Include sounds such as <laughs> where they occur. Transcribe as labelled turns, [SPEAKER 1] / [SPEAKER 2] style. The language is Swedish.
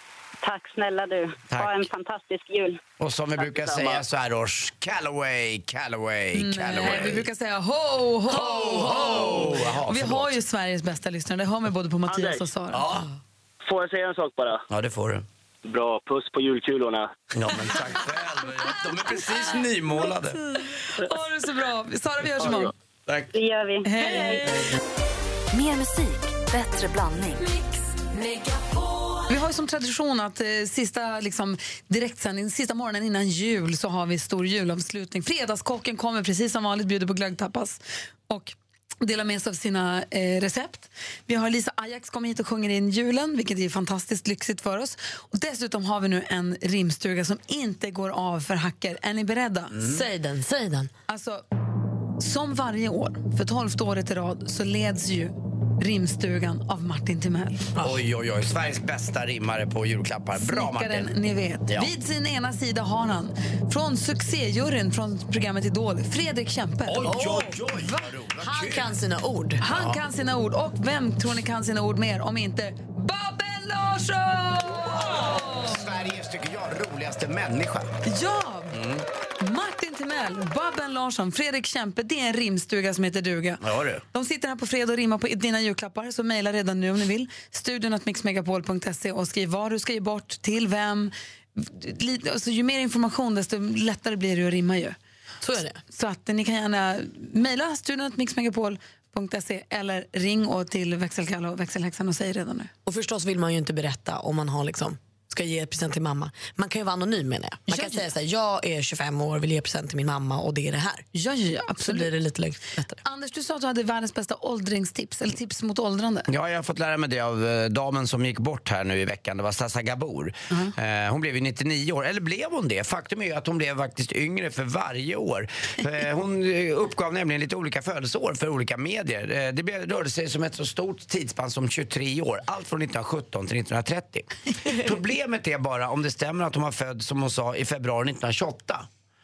[SPEAKER 1] Tack snälla du.
[SPEAKER 2] Tack.
[SPEAKER 1] Ha en fantastisk jul.
[SPEAKER 2] Och som vi brukar
[SPEAKER 1] detsamma.
[SPEAKER 2] säga så här års, Callaway, Callaway, Callaway.
[SPEAKER 3] Nej, vi brukar säga ho, ho, ho.
[SPEAKER 2] Jaha,
[SPEAKER 3] och vi
[SPEAKER 2] förlåt.
[SPEAKER 3] har ju Sveriges bästa lyssnare. Det har vi både på Mattias
[SPEAKER 4] Anders.
[SPEAKER 3] och Sara.
[SPEAKER 2] Ja.
[SPEAKER 4] Får jag säga en sak bara?
[SPEAKER 2] ja, det får du.
[SPEAKER 4] Bra, puss på julkulorna.
[SPEAKER 2] Ja, men tack själv. De är precis nymålade.
[SPEAKER 3] Ha det så bra. Sara, vi hörs imorgon.
[SPEAKER 2] Tack.
[SPEAKER 1] Det gör vi.
[SPEAKER 3] Hej!
[SPEAKER 5] Mer musik, bättre blandning.
[SPEAKER 3] Vi har ju som tradition att eh, sista liksom, direktsändning, sista morgonen innan jul så har vi stor julavslutning. Fredagskocken kommer precis som vanligt, bjuder på glöggtapas och delar med sig av sina eh, recept. Vi har Lisa Ajax kommer hit och sjunger in julen, vilket är fantastiskt lyxigt för oss. Och dessutom har vi nu en rimstuga som inte går av för hacker. Är ni beredda?
[SPEAKER 6] Säg den, säg den.
[SPEAKER 3] Alltså, som varje år, för tolfte året i rad, så leds ju Rimstugan av Martin Timell.
[SPEAKER 2] Oj, oj, oj. Sveriges bästa rimmare på julklappar. Bra
[SPEAKER 3] Snickaren
[SPEAKER 2] Martin.
[SPEAKER 3] ni vet.
[SPEAKER 2] Ja.
[SPEAKER 3] Vid sin ena sida har han från succéjuryn från programmet Idol, Fredrik Kempe.
[SPEAKER 2] Oj, oj, oj.
[SPEAKER 3] Va?
[SPEAKER 6] Han kan sina ord.
[SPEAKER 3] Han kan sina ord. Och vem tror ni kan sina ord mer om inte Babben Larsson?
[SPEAKER 2] Sveriges, tycker jag, roligaste människa.
[SPEAKER 3] Ja!
[SPEAKER 2] Mm.
[SPEAKER 3] Martin Timell, Babben Larsson, Fredrik Kempe. Det är en rimstuga som heter duga.
[SPEAKER 2] Ja, du.
[SPEAKER 3] De sitter här på fredag och rimmar på dina julklappar, så mejla redan nu om ni vill. Studion att mixmegapol.se och skriv vad du ska ge bort, till vem. Alltså, ju mer information desto lättare blir det att rimma ju.
[SPEAKER 6] Så är det.
[SPEAKER 3] Så att ni kan gärna mejla studion att eller ring och till växelkalle och växelhäxan och säg redan nu.
[SPEAKER 6] Och förstås vill man ju inte berätta om man har liksom ska ge present till mamma. Man kan ju vara anonym menar jag. Man
[SPEAKER 3] Ja,
[SPEAKER 6] kan
[SPEAKER 3] ja.
[SPEAKER 6] säga så här, jag är 25 år, vill ge present till min mamma och det är det här.
[SPEAKER 3] Ja, ja, ja
[SPEAKER 6] Så
[SPEAKER 3] absolut.
[SPEAKER 6] blir det lite lättare.
[SPEAKER 3] Anders, du sa att du hade världens bästa åldringstips, eller tips mot åldrande.
[SPEAKER 2] Ja, jag har fått lära mig det av eh, damen som gick bort här nu i veckan. Det var Sassa Gabor. Eh, hon blev ju 99 år, eller blev hon det? Faktum är ju att hon blev faktiskt yngre för varje år. <laughs> Eh, hon eh, uppgav nämligen lite olika födelseår för olika medier. Eh, det rörde sig som ett så stort tidsspann som 23 år. Allt från 1917 till 1930. <laughs> Problemet är bara om det stämmer att hon var född, som hon sa, i februari 1928.